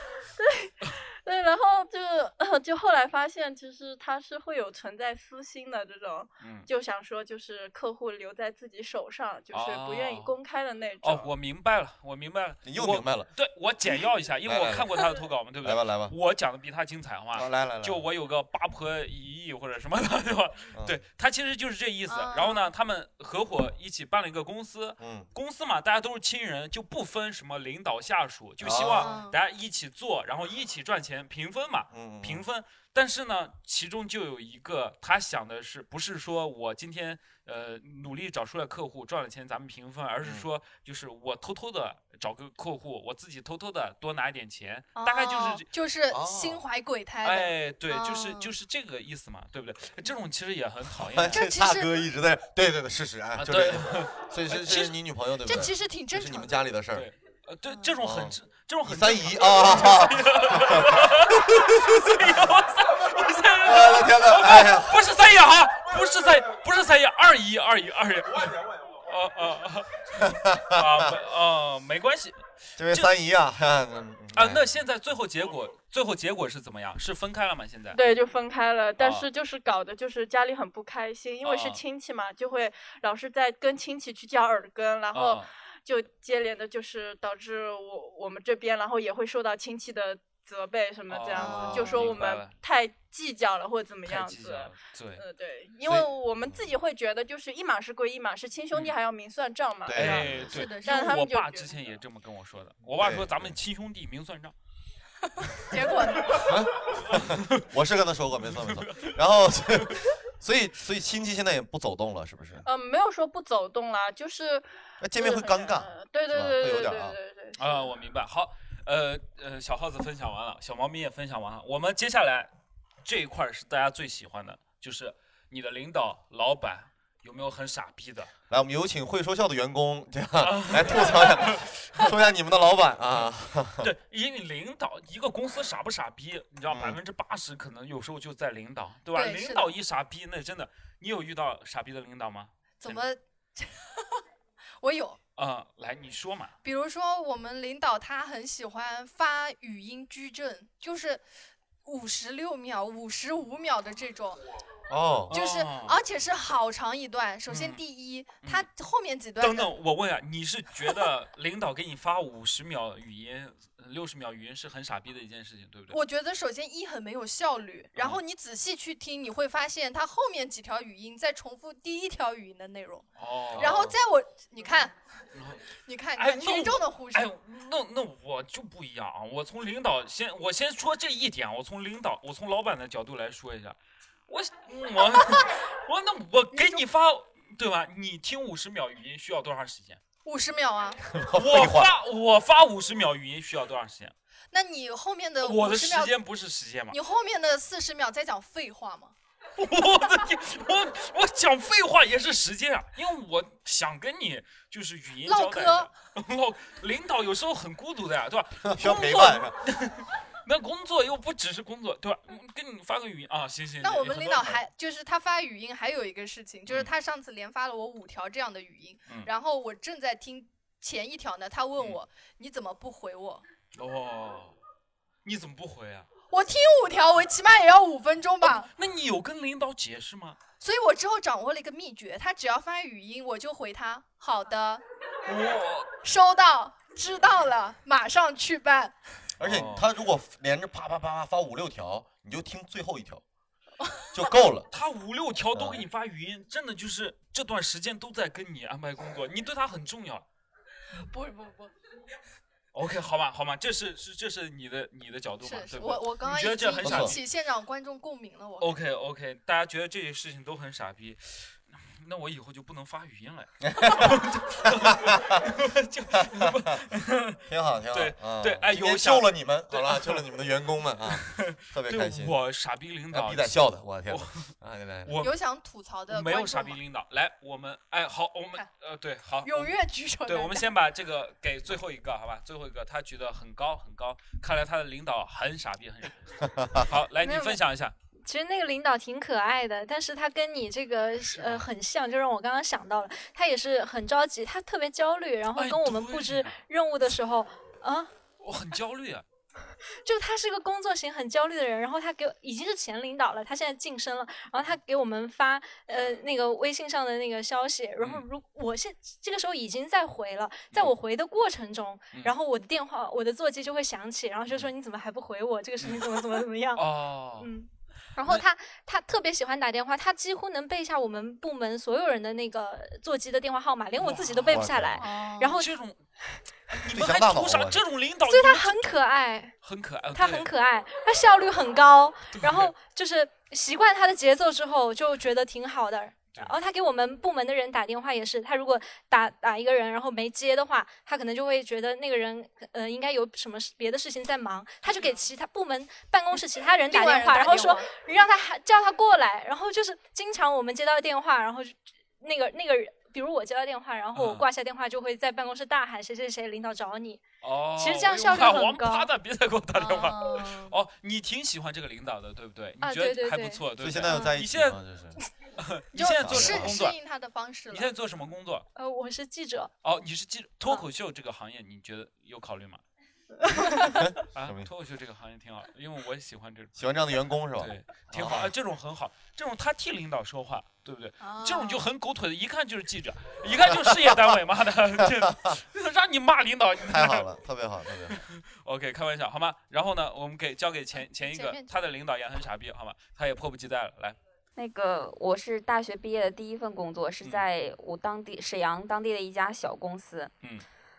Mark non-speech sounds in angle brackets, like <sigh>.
对，然后就、就 <coughs> 后来发现，其实他是会有存在私心的这种，嗯就想说就是客户留在自己手上，就是不愿意哦公开的那种。哦，我明白了，我明白了，你又我明白了。对，我简要 <laughs> 一下，因为来我来来看过他的投稿嘛，对不对？来吧来吧我讲的比他精彩，好吗？好来来来就我有个八婆一亿或者什么的，对 <laughs> 吧？嗯对他其实就是这意思。哦然后呢，他们合伙一起办了一个公司，嗯，公司嘛，大家都是亲人，就不分什么领导下属，就哦希望大家一起做，然后一起赚钱，平分嘛，嗯嗯平分。但是呢，其中就有一个他想的是，不是说我今天呃努力找出来客户赚了钱咱们平分，而嗯是说就是我偷偷的找个客户，我自己偷偷的多拿一点钱，大概就是这哦就是心怀鬼胎的。哎，对，就是嗯就是这个意思嘛，对不对？这种其实也很讨厌。 <laughs> 这大哥一直在，对对对，是是啊，啊就这对 <laughs> 哎个，所以是其这实是你女朋友对不对？这其实挺正是你常们家里的事儿对。呃，对，这种很哦正这种很三正常姨啊我的天哪哎呀不是三姨啊，不是三，不是三姨，二姨，二姨，二姨。哦哦哦，啊没哦，没关系。这位三姨啊， <laughs> 嗯啊，那现在最后结果，最后结果是怎么样？是分开了吗？现在？对，就分开了，但哦是就是搞得就是家里很不开心，因为是哦亲戚嘛，就会老是在跟亲戚去较耳根，然后哦就接连的就是导致我我们这边，然后也会受到亲戚的责备什么这样子，哦就说我明白们了太计较了或者怎么太样计子较。了，对，呃，对，因为我们自己会觉得就是一码是归一码，是亲嗯兄弟还要明算账嘛。哎吧对对，但他我们就爸觉之得前也这么跟我说的。我爸对说咱们亲兄弟明算账。结果呢？我是跟他说过，没错没错。然后，所以所以亲戚现在也不走动了，是不是？呃，没有说不走动啦，就是那见面会尴尬，对啊对是吧对会有对对点对啊对对。啊，我明白。好，呃呃，小耗子分享完了，小猫咪也分享完了。我们接下来这一块儿是大家最喜欢的，就是你的领导、老板有没有很傻逼的？ <laughs> 来，我们有请会说笑的员工，这样来吐槽一下，说一下你们的老板啊。 <laughs> <laughs> 对，因为领导一个公司傻不傻逼，你嗯知道百分之八十可能有时候就在领导，对吧？对是领的导一傻逼，那真的，你有遇到傻逼的领导吗？怎么？ <laughs> 我有，啊、来你说嘛。比如说我们领导他很喜欢发语音矩阵，就是五十六秒、五十五秒的这种。哦就是，而且是好长一段。首先，嗯第一，他后面几段等等，我问一下，你是觉得领导给你发五十秒语音、呃六十秒语音是很傻逼的一件事情，对不嗯对？我觉得首先一很没有效率，然后你仔细去听，你会发现它后面几条语音在重复第一条语音的内容。哦然后在我，你看，你看，你哎看，那群众的呼声。哎，那那我就不一样啊！我从领导先，我先说这一点，我从领导，我从老板的角度来说一下，我我 <laughs> 我嗯那我给你发，对吧？你听五十秒语音需要多长时间？五十秒 <laughs> 啊，我发我发五十秒语音需要多长时间？那你后面的我的50时呃秒间不是时间吗你？后面的四十秒在讲废话吗？ <laughs> 我的天，我 <laughs> 我讲废话也是时间啊，因为我想跟你就是语音交唠代嗑一下。 <laughs> 唠领导有时候很孤独的呀，对吧？ <laughs> 需要工陪作伴是吧 <laughs> 那工作又不只是工作，对吧？嗯跟你发个语音啊，行行。那行我们很领多导人还就是他发语音，还有一个事情，就是他上次连发了我五条这样的语音，嗯然后我正在听前一条呢，他问我、你怎么不回我？哦，你怎么不回啊？我听五条，我起码也要五分钟吧。那你有跟领导解释吗？所以我之后掌握了一个秘诀，他只要发语音，我就回他好的，收到，知道了，马上去办。而且哦他如果连着啪啪啪啪发五六条，你就听最后一条哦就够 <laughs> 了。 <laughs> 他五六条呃都给你发语音，真的就是这段时间都在跟你安排工作，你对他很重要。不不不， OK，好吧，好吧，这是是这是你的你的角度嘛，是对不对？我我刚刚你觉得已这经很哦傻引逼起现场观众共鸣了，我 OK OK，大家觉得这些事情都很傻逼，那我以后就不能发语音 <laughs> 了。挺好，挺好。对嗯对，哎，今天有救想了你们，好对了，救了你们的 <laughs> 员工们啊，特别对开心。我 <laughs> 傻逼领导哎你得笑的，我的天哪！啊，你来，我有想吐槽的没有观傻众逼吗？领导，来，我们哎好，我们呃对好，踊我们跃举手对，来我们的先把这个给最后一个，好吧？最后一个他举得很高很高，看来他的领导很傻逼很傻 <laughs> 逼。好，来没你有没分有享一下。其实那个领导挺可爱的，但是他跟你这个呃很像，就让我刚刚想到了，他也是很着急，他特别焦虑，然后跟我们布置任务的时候，啊，我很焦虑啊，就他是个工作型很焦虑的人，然后他给我已经是前领导了，他现在晋升了，然后他给我们发呃那个微信上的那个消息，然嗯后如我现这个时候已经在回了，在我回的过程中，嗯然后我的电话我的座机就会响起，然后就说你怎么还不回我？这个事情怎么怎么怎 <laughs> 么样？哦，嗯。然后他他特别喜欢打电话，他几乎能背下我们部门所有人的那个座机的电话号码，连我自己都背不下来。然后这种你们还图啥？这种领导，所以他很可爱，很可爱，他很可爱，他效率很高，然后 <laughs> 就是习惯他的节奏之后，就觉得挺好的。然后他给我们部门的人打电话也是，他如果打打一个人，然后没接的话，他可能就会觉得那个人呃应该有什么事别的事情在忙，他就给其他部门办公室其他人打嗯另外电人话，打然后电说话你让他喊叫他过来。然后就是经常我们接到电话，然后就那个那个人，比如我接到电话，然后我嗯挂下电话就会在办公室大喊谁谁谁领导找你。哦，其实这样我效率怕很王高八蛋，别再给我打电话。哦，你挺喜欢这个领导的，对不对？啊你觉对得对还对不错，对所以不现对在又在一你起现在吗这是 <laughs> 你现在做什适么工作啊适？应他的方式你了现。在做什么工作？呃，我 <laughs> 是记者， <laughs> 哦，你是嗯记脱口秀这个行业，你觉得有 <laughs> 考虑吗？啊，脱口秀这个行业挺好，因为我也喜欢这种喜欢这样的员工是吧？哦对，挺好啊，这种很好，这种他替领导说话，对不对？这种哦就很狗腿的，一看就是记者，一看就是事业 <laughs> 单位，妈的，这让 <laughs> 你骂领导，你太好了，特别好，特别好。 <laughs> OK，开玩笑好吗？然后呢，我们给交给前前一前个面，他的领导也很傻逼好吗？他也迫不及待了，来，那个，我是大学毕业的第一份工作嗯是在我当地沈阳当地的一家小公司，嗯，